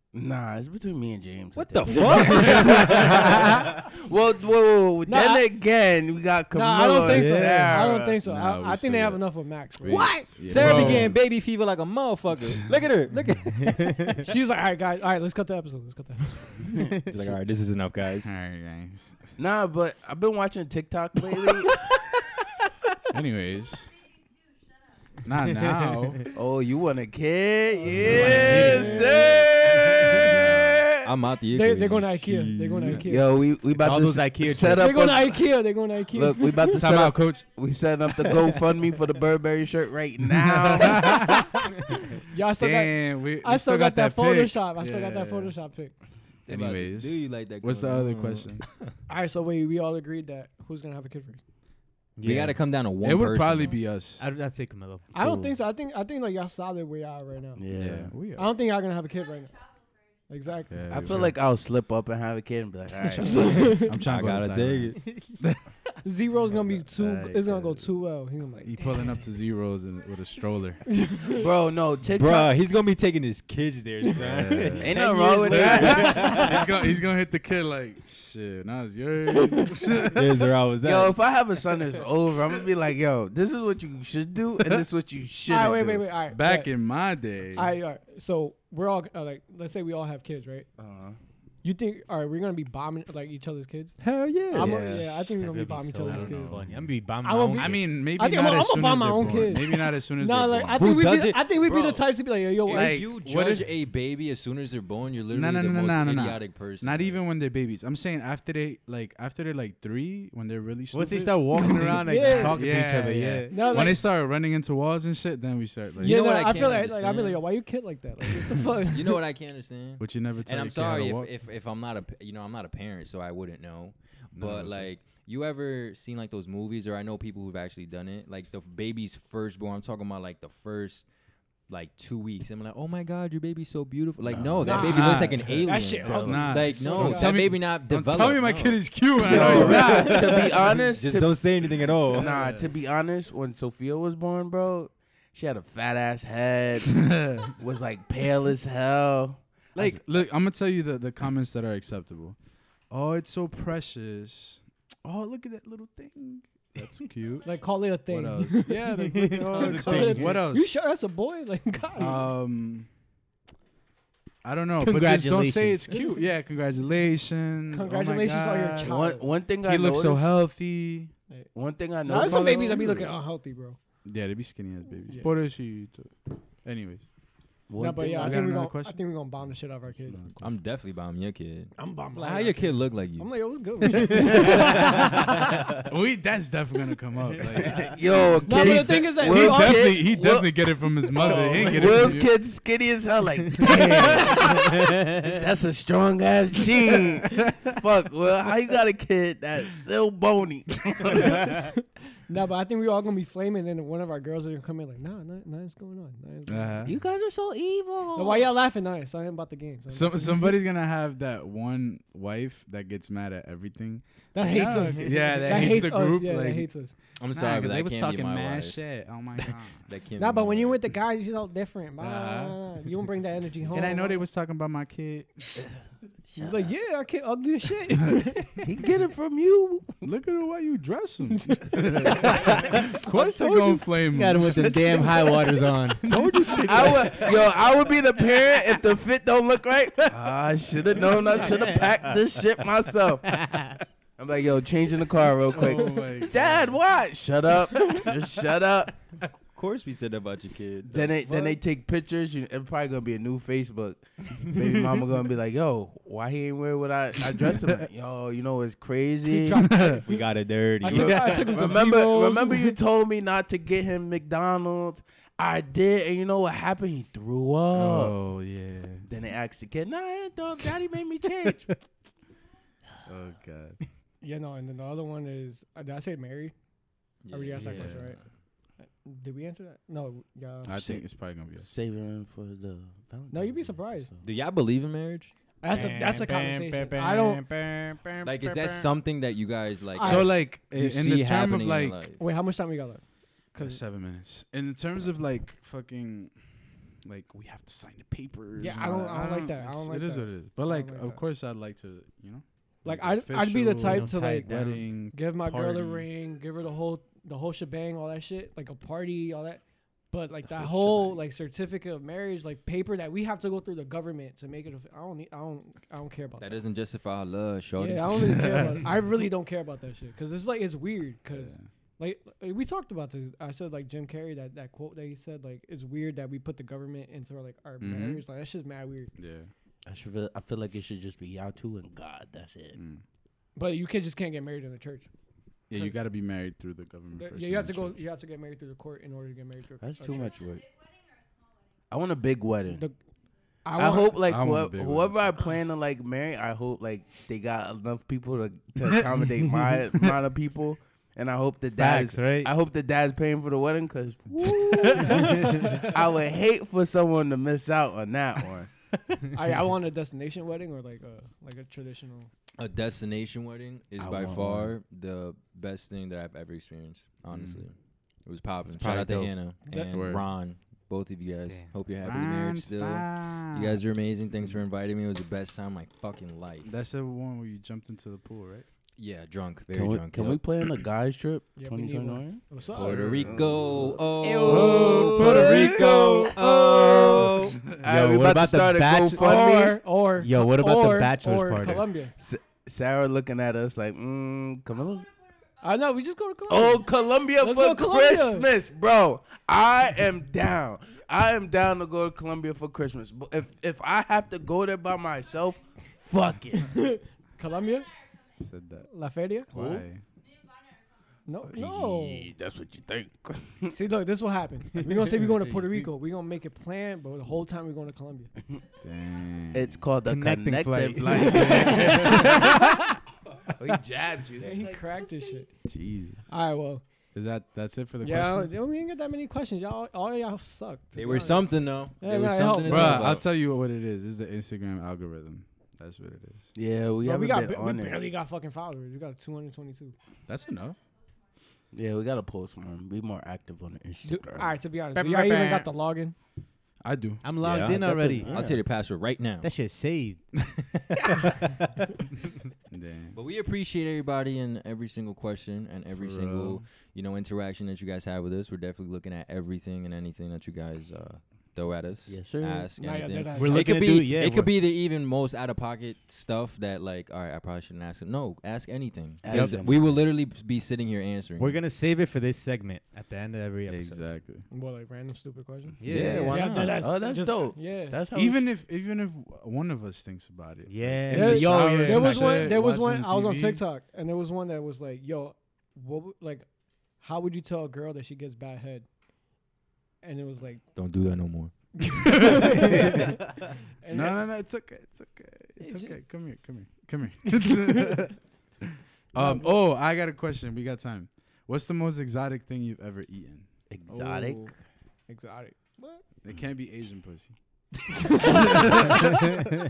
Nah, it's between me and James. I What the think. fuck? well, whoa, whoa, Nah, then I- again, we got Camilla. Nah, I don't think so. and I Sarah. don't think so. Nah, we I, I still think they have got- enough of Max. bro. we- What? Yeah. Sarah Sarah Bro. began began baby fever like a motherfucker. Look at her. Look at. She was like, "All right, guys, all right, let's cut the episode. Let's cut the episode." She's like, all right, this is enough, guys. Alright, guys. Nah, but I've been watching TikTok lately. Anyways. Not now. oh, you want a kid? want a Yeah, kid. sir. I'm out the. They, equation. they're going to IKEA. They're going to IKEA. Yo, we we about All to those s- IKEA set they're up. going to a- IKEA. They're going to IKEA. Look, we about to set Time out, up. coach. We setting up the GoFundMe for the Burberry shirt right now. Y'all still got. Damn, we, we I still got, that pic. Photoshop. I still got that Yeah. Photoshop pic. They about to Anyways, do you like that What's the going other on. question? All right, so wait, we all agreed that who's gonna have a kid first? We got to come down to one. it would person, probably though. be us. I'd, I'd say Camilo. I don't Ooh. think so. I think I think like y'all solid where y'all right now. Yeah. yeah, we I are. don't think y'all gonna have a kid right now. Exactly. Yeah, I we feel are. like I'll slip up and have a kid and be like, all right. I'm I trying. gotta dig it. Zero's gonna be too. Uh, it's gonna go uh, too well. He's gonna be He like. pulling up to zeros and with a stroller. Bro, no, TikTok. Bruh, he's gonna be taking his kids there, son. Yeah. Ain't nothing wrong with that. he's, gonna, he's gonna hit the kid like, shit. Now it's yours. There's where I was at. Yo, if I have a son that's over, I'm gonna be like, yo, this is what you should do, and this is what you All shouldn't right, wait, do. wait, wait. All right. Back in. in my day, All right, all right. So we're all uh, like, let's say we all have kids, right? Uh-huh. You think, all right, we're gonna be bombing like each other's kids? Hell yeah. I'm Yeah. A, yeah, I think we're gonna be bombing each other's I don't know. kids. I'm gonna be bombing. I my won't own be- kid. I mean, maybe I think not I'm- as I'ma soon buy as my they're own born. kids. Maybe not as soon as Nah, they're like I born. think Who we'd be does the, it? I think we'd be the Bro. types to be like, yo, If like, Like, you what judge is- a baby as soon as they're born, you're literally no, the no, most no, no, no. idiotic person. Not even when they're babies. I'm saying after they like after they're like three, when they're really stupid. Once they start walking around like Yeah. talking to each Yeah, other, yeah. yeah. no, when like, they start running into walls and shit, then we start like. yeah, know no, what I I, feel can't like, like, I'd be understand? like, yo, why you kid like that? Like, what the fuck? You know what I can't understand? But you never tell and your I'm kid how to sorry walk. if, if if I'm not a p- you know I'm not a parent, so I wouldn't know. No, But it's like- like, you ever seen like those movies, or I know people who've actually done it, like the baby's firstborn. I'm talking about like the first. Like two weeks, I'm like, oh my god, your baby's so beautiful. Like, no, No, that it's baby not. looks like an alien. shit bro. ugly. Nah. Like, no, Don't that tell me- baby not Don't developed. tell me my no. kid is cute. and I know Yo, he's not. to be honest, Just to- don't say anything at all. nah, to be honest, when Sophia was born, bro, she had a fat ass head, was like pale as hell. Like, look, I'm gonna tell you the, the comments that are acceptable. Oh, it's so precious. Oh, look at that little thing. That's cute. like, call it a what thing. else? Yeah. Like, look, oh, it's so- Call it a what else? You sure that's a boy? Like, God. Um, I don't know, but just don't say it's cute. Yeah, congratulations. Congratulations oh my on your God. child. One one thing I He looks so noticed- healthy. One thing I Nah, know. there's some babies that be looking unhealthy, bro. Yeah, they be skinny ass babies. Yeah. Pobrecito. Anyways, Nah, but yeah, I got think, we're another gonna, I question? think we're gonna bomb the shit out of our kids. I'm definitely bombing your kid. I'm bombing. Like, how your kid look like you? I'm like, oh, it's good. we that's definitely gonna come up. Like, Yo, a kid, but the thing is that he Will's definitely he definitely get it from his mother. Oh, he ain't get it Will's from you. kid skinny as hell. Like, damn, that's a strong ass gene. Fuck, Will, how you got a kid that little bony? No, but I think we're all gonna be flaming, and one of our girls are gonna come in like, nah, nah, nothing's going on. Nothing's going on. Uh-huh. you guys are so evil. Now, why y'all laughing? Nah, it's something about the game. Something Some, somebody's gonna have that one wife that gets mad at everything. that hates No, us. Yeah, that, that hates, hates the us. group. Yeah, like, that hates us. I'm nah, sorry, 'cause but they that was can't be talking my mad wife. shit. Oh my god. That can't Nah, be but my when you wife. with the guys, you're all different. Blah, Uh-huh. blah, blah. You don't bring that energy home. and I know they was talking about my kid. You're like, yeah, I can't ugly as shit. He get it from you. Look at the way you dress him. of course they're gonna flame Mm. Got him. him with the damn high waters on. I would, yo, I would be the parent if the fit don't look right. Ah, I should have known. I should have packed this shit myself. I'm like, yo, changing the car real quick. Oh my God. Dad, what? Shut up. Just shut up. Of course, we said that about your kid. Then they then they take pictures. You, it's probably gonna be a new Facebook. Baby mama gonna be like, "Yo, why he ain't wear what I, I dressed him? Like? Yo, you know it's crazy. we got it dirty. I took, I took them to remember, Zeros. remember you told me not to get him McDonald's. I did, and you know what happened? He threw up. Oh yeah. Then they asked the kid, "Nah, I didn't throw up. Daddy made me change." Oh god. Yeah, no, and then the other one is, uh, did I say married? I already asked that question, Yeah. right? Uh, Did we answer that? No, yeah. I think it's probably gonna be. us. Saving him for the. Valentine's No, you'd be Day, surprised. so. Do y'all believe in marriage? That's a that's a conversation. I don't. Like, is that something that you guys like? I- So like i- you in see the term happening of in your like life? Wait, how much time we got left? Because seven minutes. In the terms of like fucking, like we have to sign the papers. Yeah, and I all don't- I don't like that. I It's- don't like It is that. what it is. But don't like, like of that. course, I'd like to, you know, like I'd I'd be the official type to tie it like down. wedding. give my girl party. a ring, give her the whole the whole shebang, all that shit, like a party, all that. But like The that whole whole shebang. like certificate of marriage, like paper that we have to go through the government to make it. offi- I don't need. I don't. I don't care about That that. doesn't justify our love, shorty. yeah, I don't really care about. It. I really don't care about that shit because it's like it's weird because. Yeah. Like like, we talked about this. I said like Jim Carrey that, that quote that he said like it's weird that we put the government into like our Mm-hmm. Mhm. marriage. Like that's just mad weird. Yeah. I should. Feel, I feel like it should just be y'all two and God. That's it. Mm. But you can just can't get married in the church. Yeah, you Cause- got to be married through the Mm, government There- first. yeah, and you have to then go. church. You have to get married through the court in order to get married through. That's a too church. much work. I want a big wedding. The, I, I, want- hope like I wanna whoever, be with whoever him. I plan to like marry, I hope like they got enough people to, to accommodate my amount of people, and I hope the dad Facts, is. right? I hope the dad's paying for the wedding because I would hate for someone to miss out on that one. I, I want a destination wedding or like a like a traditional. A destination wedding is I by want far the best thing that I've ever experienced. Honestly, it was popping. It's Shout probably out to dope. Hannah That- and Word. Ron, both of you guys. Damn. Hope you're happily married still. You guys are amazing. Thanks for inviting me. It was the best time of my fucking life. That's the one where you jumped into the pool, right? Yeah, drunk, very Can we, drunk. can yep. we plan a guys trip? Yeah, we Twenty need one. twenty nine. What's up? Puerto Rico, oh, Ew. Puerto Rico, oh. Yo, we what about about to the start a batch- GoFundMe. Or or Yo, what about the or- bachelor's or party? Colombia. Sarah looking at us like, mm, Camilo's I know. Ah, We just go to Colombia. Oh, Colombia Let's for go Colombia. Christmas, bro. I am down. I am down to go to Colombia for Christmas. But if if I have to go there by myself, fuck it. Colombia, Said that. La Feria. Why? No, no. Yeah, that's what you think. See, look, this is what happens. We're gonna say we're going to Puerto Rico. We're gonna make it plan, but the whole time we're going to Colombia. Dang. It's called the Connecting connected flight. flight. we jabbed you. he cracked this shit. Jesus. All right, well, Is that that's it for the yeah, questions? we didn't get that many questions. Y'all, all y'all sucked. to They be were honest. something though. Yeah, They were nah, it something. to helped. talk Bruh, about. I'll tell you what it is. It's the Instagram algorithm. That's what it is. Yeah, we Bro, haven't we got been ba- we on barely it. got fucking followers. We got 222. That's enough. Yeah, we gotta post more. Be more active on the Dude, Instagram. all right, to be honest, Bam, do y'all bam, even got the bam. login. I do. I'm logged Yeah, in I got the- already. I'll tell you the password right now. That shit saved. Damn. But we appreciate everybody and every single question and every For single real. you know interaction that you guys have with us. We're definitely looking at everything and anything that you guys uh, throw at us. Yes, sir. Ask Nah, yeah, anything. dead ass. We're it looking could to be do yeah. it we're- could be the even most out of pocket stuff that like all right I probably shouldn't ask it. No, ask anything. 'Cause Yep. We will literally be sitting here answering. We're gonna save it for this segment at the end of every episode. Exactly. What like random stupid questions? Yeah, why yeah, not? dead ass. Oh, that's Just- dope. Yeah. That's how Even if even if one of us thinks about it. Yeah. in Yeah, the yo, shower yeah. and there was shit, one. There was watching one. I was on TV. TikTok, and there was one that was like, "Yo, what? w- Like, how would you tell a girl that she gets bad head?" And it was like, Don't do that no more. and No, then- no, no. It's okay. It's okay. It's It's- okay. Come here. Come here. Come here. um. Oh, I got a question. We got time. What's the most exotic thing you've ever eaten? exotic. Oh, exotic. What? It can't be Asian pussy.